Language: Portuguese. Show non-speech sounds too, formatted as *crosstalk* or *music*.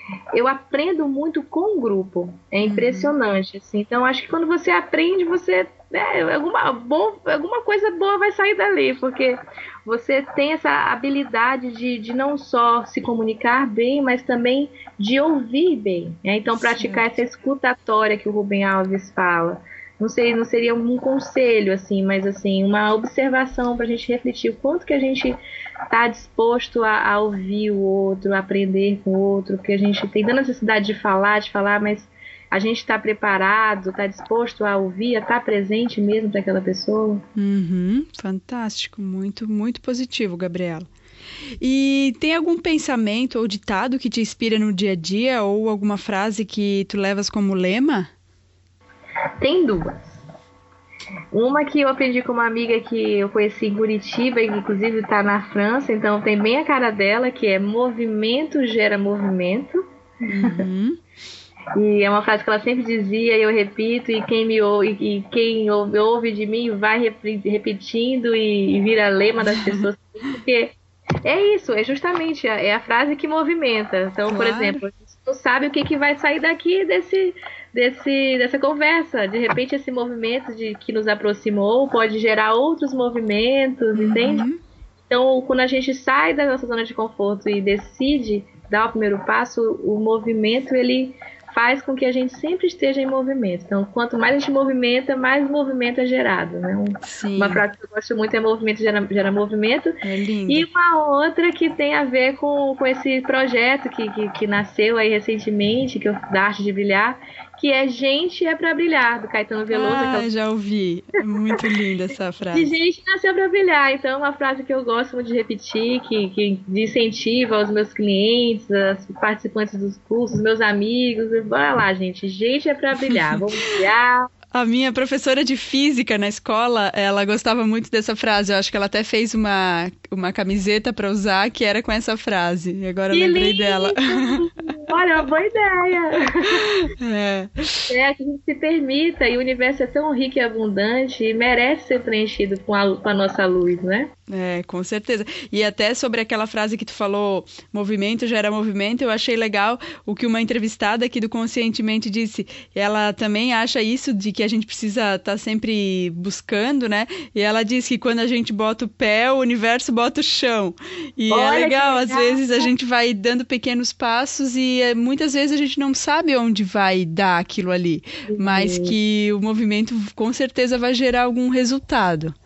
eu aprendo muito com o grupo. É uhum. impressionante. Uhum. Assim. Então, acho que quando você aprende, você. É, alguma, bom, alguma coisa boa vai sair dali, porque você tem essa habilidade de, de não só se comunicar bem, mas também de ouvir bem. Né? Então, praticar essa escutatória que o Rubem Alves fala não sei, não seria um conselho assim, mas assim uma observação para a gente refletir o quanto que a gente está disposto a, a, ouvir o outro, aprender com o outro, porque a gente tem tanta necessidade de falar, de falar, mas a gente está preparado, está disposto a ouvir, a estar tá presente mesmo para aquela pessoa. Uhum, fantástico, muito, muito positivo, Gabriela. E tem algum pensamento ou ditado que te inspira no dia a dia ou alguma frase que tu levas como lema? Tem duas. Uma que eu aprendi com uma amiga que eu conheci em Curitiba, e que inclusive está na França, então tem bem a cara dela, que é movimento gera movimento. Uhum. E é uma frase que ela sempre dizia, e eu repito, e quem me ouve, e quem ouve, de mim vai repetindo e, vira lema das pessoas, *laughs* porque é isso, é justamente a, é a frase que movimenta. Então, claro. por exemplo, a gente não sabe o que, que vai sair daqui desse desse, dessa conversa. De repente, esse movimento de que nos aproximou pode gerar outros movimentos, uhum. entende? Então, quando a gente sai da nossa zona de conforto e decide dar o primeiro passo, o movimento ele faz com que a gente sempre esteja em movimento. Então, quanto mais a gente movimenta, mais movimento é gerado. Né? Um, uma frase que eu gosto muito é movimento gera, gera movimento. É lindo. E uma outra que tem a ver com, com esse projeto que, que, que nasceu aí recentemente, que eu, da Arte de Brilhar, que é Gente é para Brilhar, do Caetano Veloso. Ah, já ouvi. É muito linda essa *laughs* frase. De gente nasceu para brilhar. Então, é uma frase que eu gosto muito de repetir, que, que incentiva os meus clientes, os participantes dos cursos, meus amigos. Bora lá, gente. Gente é para brilhar. Vamos brilhar. *laughs* A minha professora de física na escola, ela gostava muito dessa frase. Eu acho que ela até fez uma, uma camiseta para usar que era com essa frase. E agora que eu lembrei lindo. dela. *laughs* Olha, uma boa ideia. É. é, que a gente se permita, e o universo é tão rico e abundante e merece ser preenchido com a, com a nossa luz, né? É, com certeza. E até sobre aquela frase que tu falou, movimento gera movimento, eu achei legal o que uma entrevistada aqui do Conscientemente disse. Ela também acha isso de que a gente precisa estar tá sempre buscando, né? E ela diz que quando a gente bota o pé, o universo bota o chão. E é Olha é legal, legal, às vezes a gente vai dando pequenos passos e eh, muitas vezes a gente não sabe onde vai dar aquilo ali, uhum. mas que o movimento com certeza vai gerar algum resultado.